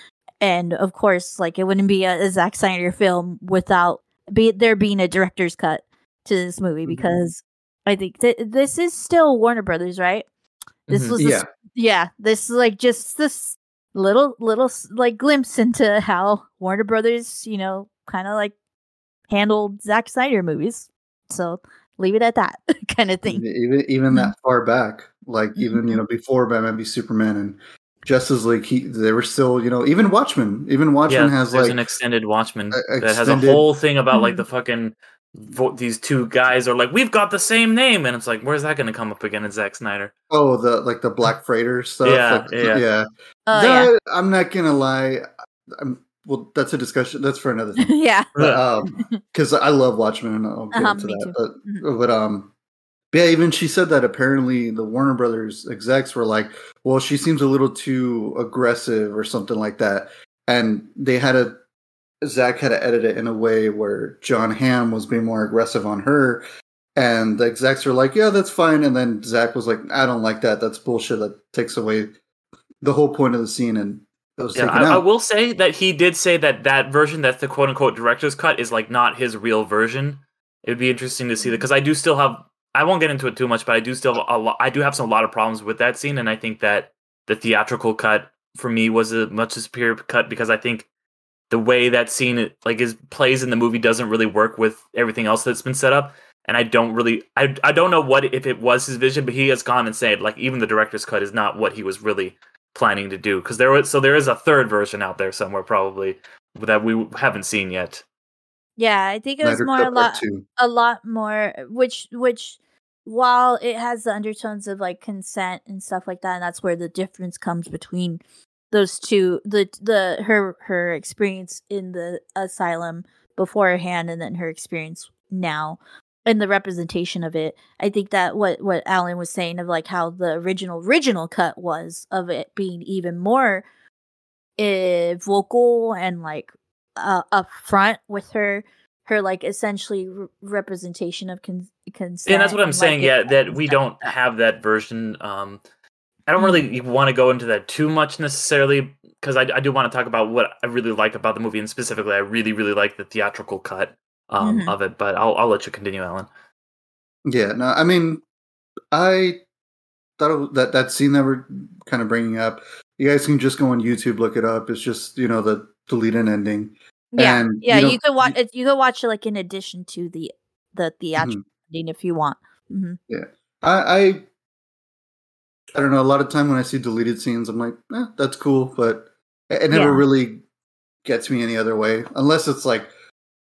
and of course like it wouldn't be a, a Zack Snyder film without be there being a director's cut to this movie Mhm. because I think th- this is still Warner Brothers, right? This Mhm. was the Yeah. yeah, this is like just this little little like glimpse into how Warner Brothers, you know, kind of like handled Zack Snyder movies. So leave it at that kind of thing. Even even that far back, like even you know before Batman v Superman and Justice League, he, they were still you know even Watchmen, even Watchmen yeah, has there's like an extended Watchmen a- that has a whole thing about like Mhm. the fucking vo- these two guys are like we've got the same name and it's like where's that going to come up again in Zack Snyder? oh the like the Black Freighter stuff. Yeah, like, yeah. yeah. Oh yeah. I'm not gonna lie. I'm, well, that's a discussion. That's for another thing. yeah. But, um, because I love Watchmen, and I'll get Uh-huh, into that. too. But Mhm. but um, yeah, even she said that apparently the Warner Brothers execs were like, well, she seems a little too aggressive or something like that, and they had to Zack had to edit it in a way where John Hamm was being more aggressive on her. And the execs were like, yeah, that's fine. And then Zack was like, I don't like that. That's bullshit. That takes away the whole point of the scene. And it was Yeah, taken I, I will say that he did say that that version, that's the quote unquote director's cut, is like not his real version. It would be interesting to see that because I do still have. I won't get into it too much, but I do still have a lot. I do have some a lot of problems with that scene, and I think that the theatrical cut for me was a much superior cut because I think the way that scene like is plays in the movie doesn't really work with everything else that's been set up. And I don't really, I, I don't know what if it was his vision, but he has gone and said like even the director's cut is not what he was really planning to do because there was so there is a third version out there somewhere probably that we haven't seen yet. Yeah, I think it was Snyder more a lot Two. a lot more which which while it has the undertones of like consent and stuff like that and that's where the difference comes between those two the the her her experience in the asylum beforehand and then her experience now and the representation of it. I think that what what alan was saying of like how the original original cut was of it being even more uh, vocal and like uh, up front with her her like essentially re- representation of con- consent and that's what i'm and, saying like, yeah that we don't have that version um i don't really want to go into that too much necessarily because I, I do want to talk about what i really like about the movie and specifically i really really like the theatrical cut um Mhm. of it but i'll, I'll let you continue alan Yeah, no, I mean, I thought that that scene that we're kind of bringing up, you guys can just go on YouTube, look it up. It's just you know the deleted ending. yeah and, yeah you you, could watch it you could watch it like in addition to the the theatrical Mhm. ending if you want hmm I, I I don't know. A lot of time when I see deleted scenes, I'm like, eh, that's cool, but it, never Yeah. really gets me any other way, unless it's like